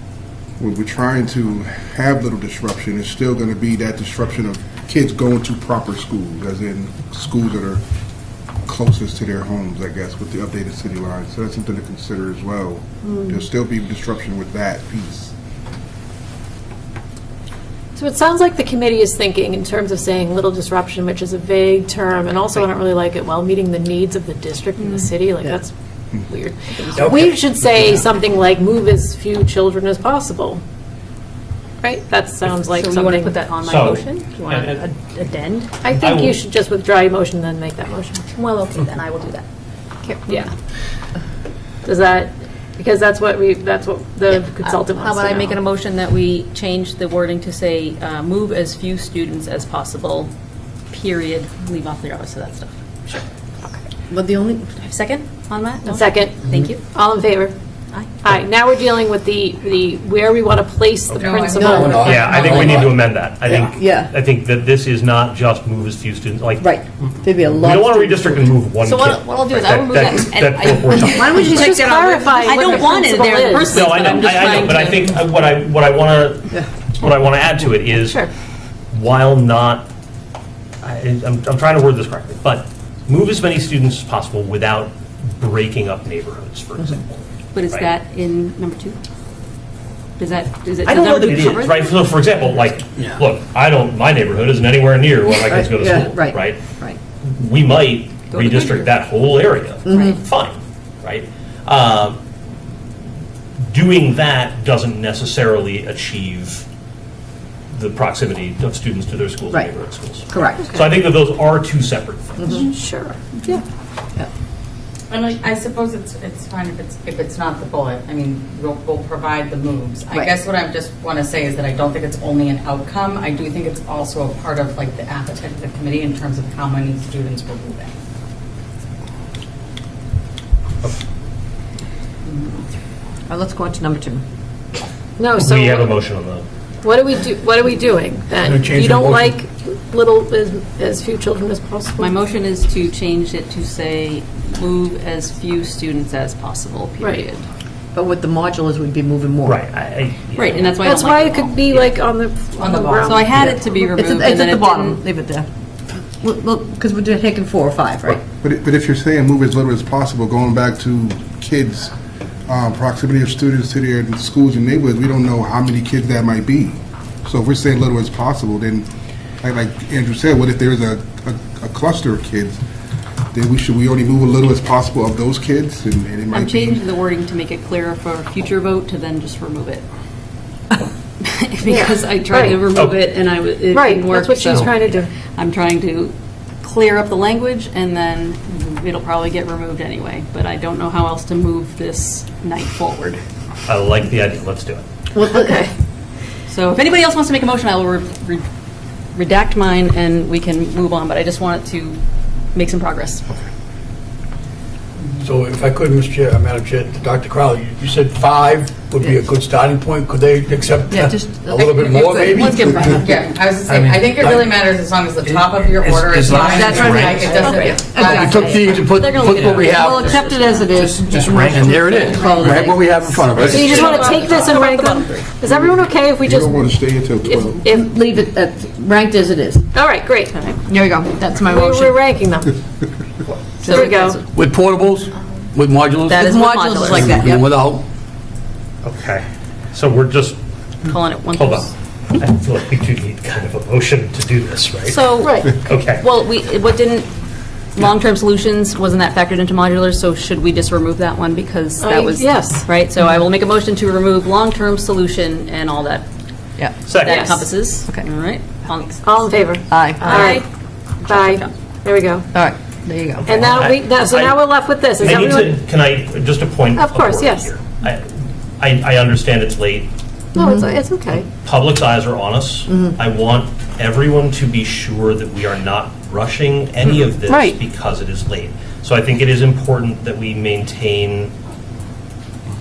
when we're trying to have little disruption, it's still going to be that disruption of kids going to proper schools, as in schools that are closest to their homes, I guess, with the updated city line. So that's something to consider as well. There'll still be disruption with that piece. So it sounds like the committee is thinking in terms of saying little disruption, which is a vague term, and also I don't really like it, while meeting the needs of the district and the Mm. city, like, that's weird. We should say something like, move as few children as possible, right? That sounds like So you want to something. put that on my So, motion? Do you want and- to addend? I I think you will- should just withdraw your motion, then make that motion. Well, okay, then I will do that. Yeah. Does that, because that's what we, that's what the consultant Uh, How wants to know. about I make an motion that we change the wording to say, uh, move as few students as possible, period, leave off the rest of that stuff. But the only, Second on that? No? Second. Thank you. All in favor? Aye. All right, now we're dealing with the, the, where we want to place the principal. No, no, Yeah, I think we need to amend that. I Yeah. think, I think that this is not just move as few students, like, right, there'd be a we lot. don't want to redistrict and move one kid. So what- what I'll do is I will move that and I- we're talking Why would you Just just get on with it? clarify I what don't the want it there in the principle is. first place, No, I but I'm know, just I I trying know, to. but I think uh, what I, what I want to, what I want to add to it is, Sure. while not, I- I'm, I'm trying to word this correctly, but move as many students as possible without breaking up neighborhoods, Mm-hmm. for example. But is Right. that in number two? Does that, is it? I don't does know that number it two cover is, right? So for example, like, look, I don't, my neighborhood isn't anywhere near where my kids go to Yeah, school, right, right? Right. we might Go to Goodyear. redistrict that whole area. Mm-hmm. Right. Fine, right? Um, Doing that doesn't necessarily achieve the proximity of students to their schools and Right. neighborhood schools. Correct. So I think that those are two separate things. Sure. And I I suppose it's, it's fine if it's, if it's not the bullet. I mean, we'll, we'll provide the moves. I Right. guess what I just want to say is that I don't think it's only an outcome. I do think it's also a part of like the appetite of the committee in terms of how many students we're moving. let's go on to number two. No, so We have a motion on the, what are we do, what are we doing then? You don't like little, as, as few children as possible? My motion is to change it to say, move as few students as possible, Right. period. But with the modulars, we'd be moving more. right. I- I- Right, and that's why I don't That's why like it it all. could be like on the, on the the ground. bottom. So I had it to be removed It's and at, it's then at the it bottom, didn't. leave it there. Look, because we're taking four or five, right? But, it- but if you're saying move as little as possible, going back to kids, um, proximity of students to their schools and neighborhoods, we don't know how many kids that might be. So if we're saying little as possible, then, like, like Andrew said, what if there's a, a, a cluster of kids? Then we should, we only move a little as possible of those kids, and, and it might I'm be. changing the wording to make it clearer for future vote to then just remove it. Because I tried to right. Oh. remove it and I, wa- it didn't work. Right, that's what she's so trying to do. I'm trying to clear up the language and then it'll probably get removed anyway. But I don't know how else to move this night forward. I like the idea, let's do it. Okay. So if anybody else wants to make a motion, I will re- re- redact mine and we can move on. But I just wanted to make some progress. So if I could, Mr. Chair, uh, Madam Chair, Dr. Crowley, you- you said five would be a good starting point. Could they accept Yeah, uh, just- a little bit more, maybe? Let's give it Yeah, I was just saying, mean, I think it like- really matters as long as the top of your As- order as is long fine. as it's It doesn't- ranked. It doesn't. Okay. You took these and put They're gonna put look at what we it. have. We'll accept it as it is. Just- Just rank, and there it is. Right what we have in front of us. So you just want to take this and rank them? Is everyone okay if we You just, don't want to stay until twelve. if, if, Leave it at, ranked as it is. all right, great. There we go, that's my We're we're motion. ranking them. There we go. With portables, with modulars. That is With what modulars modulus like that, and yeah. Without. Okay. So we're just, Calling it one. hold on. I feel like we do need kind of a motion to do this, right? So. Right. Okay. Well, we, what didn't, long-term solutions, wasn't that factored into modular, so should we just remove that one because I- that was? yes. Right, so I will make a motion to remove long-term solution and all that, Yeah. that Second. encompasses. Okay. All right. All- All in favor? All Aye, right. Bye. There we go. all right, there you go. And now we, now- so now we're left with this. Is Oh, I need everyone? to, can I, just a point? Of course, order yes. here. I, I I understand it's late. No, it's, it's okay. Public's eyes are on us. I want everyone to be sure that we are not rushing any of this Right. because it is late. So I think it is important that we maintain